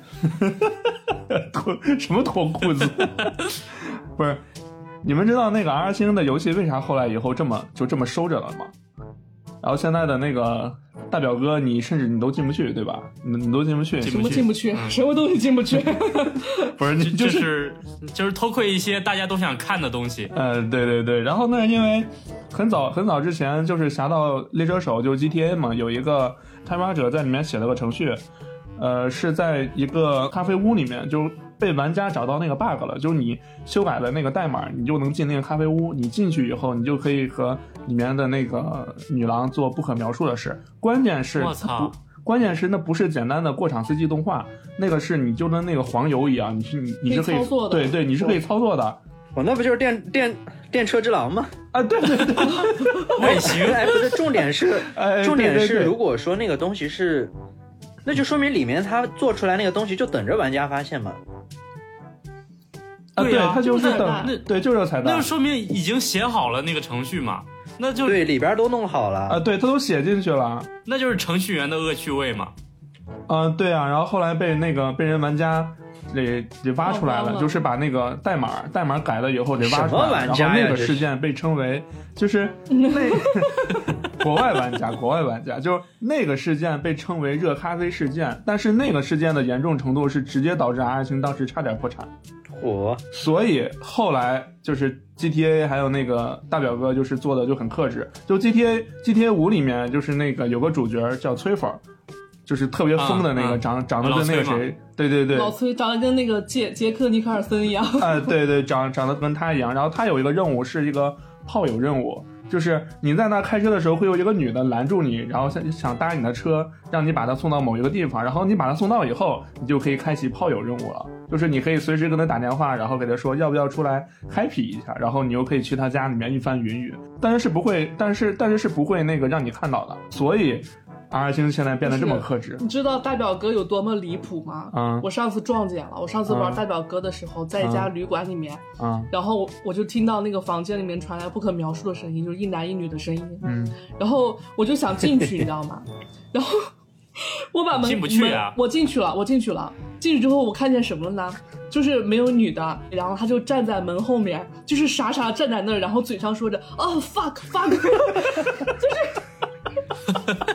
脱什么脱裤子？ 不是，你们知道那个 R 星的游戏为啥后来以后这么就这么收着了吗？然后现在的那个大表哥，你甚至你都进不去，对吧？你你都进不去，进进不不去去什么进不去，嗯什么东西进不去。不是你就就是是就是偷窥一些大家都想看的东西。呃，对对对，然后呢，因为很早很早之前就是《侠盗猎车手》就是 GTA 嘛，有一个开发者在里面写了个程序，呃，是在一个咖啡屋里面，就是被玩家找到那个 bug 了，就是你修改了那个代码，你就能进那个咖啡屋，你进去以后，你就可以和里面的那个女郎做不可描述的事，关键是我操！关键是那不是简单的过场司机动画，那个是你就跟那个黄油一样，你是你你是可以可以操作的对对，你是可以操作的。我哦那不就是电电电车之狼 吗？啊，对对对，外形 哎，不是，重点是哎，重点对对是，对如果说那个东西是，那就说明里面他做出来那个东西就等着玩家发现嘛。啊，对啊他就是就是彩蛋等，对，就是彩那蛋就说明已经写好了那个程序嘛，那就对，里边都弄好啊，了，对他都写进去了，那就是程序员的恶趣味嘛。嗯，对啊，然后后来被那个被人玩家给给挖出来曝光了，了就是把那个代码代码改了以后给挖什出么来了，玩然后家呀那个这事是件被称为就是那国外玩家，国外玩家就是那个事件被称为热咖啡事件，但是那个事件的严重程度是直接导致 R 星当时差点破产。 火所以后来就是 GTA 还有那个大表哥就是做的就很克制，就 GTA GTA 五里面就是那个有个主角叫崔粉儿，就是特别疯的那啊个，啊长长得跟那老个崔谁，对对对， 老崔长得跟那个杰杰克尼克尔森一样， 啊，对对，长长得跟他一样。然后他有一个任务是一个炮友任务，就是你在那开车的时候会有一个女的拦住你，然后想想搭你的车，让你把她送到某一个地方。然后你把她送到以后，你就可以开启炮友任务了，就是你可以随时跟她打电话，然后给她说要不要出来 happy 一下，然后你又可以去她家里面一番云雨。但是是不会，但是但是是不会那个让你看到的，所以 R 星现在变得这么克制。你知道大表哥有多么离谱吗？嗯我上次撞见了，我上次玩大表哥的时候，在一家旅馆里面，啊，然后我我就听到那个房间里面传来不可描述的声音，就是一男一女的声音，嗯，然后我就想进去，你知道吗？然后我把门进不去啊门我进去了，我进去了。进去之后，我看见什么了呢？就是没有女的，然后她就站在门后面，就是傻傻站在那儿，然后嘴上说着“哦 fuck fuck”，就是就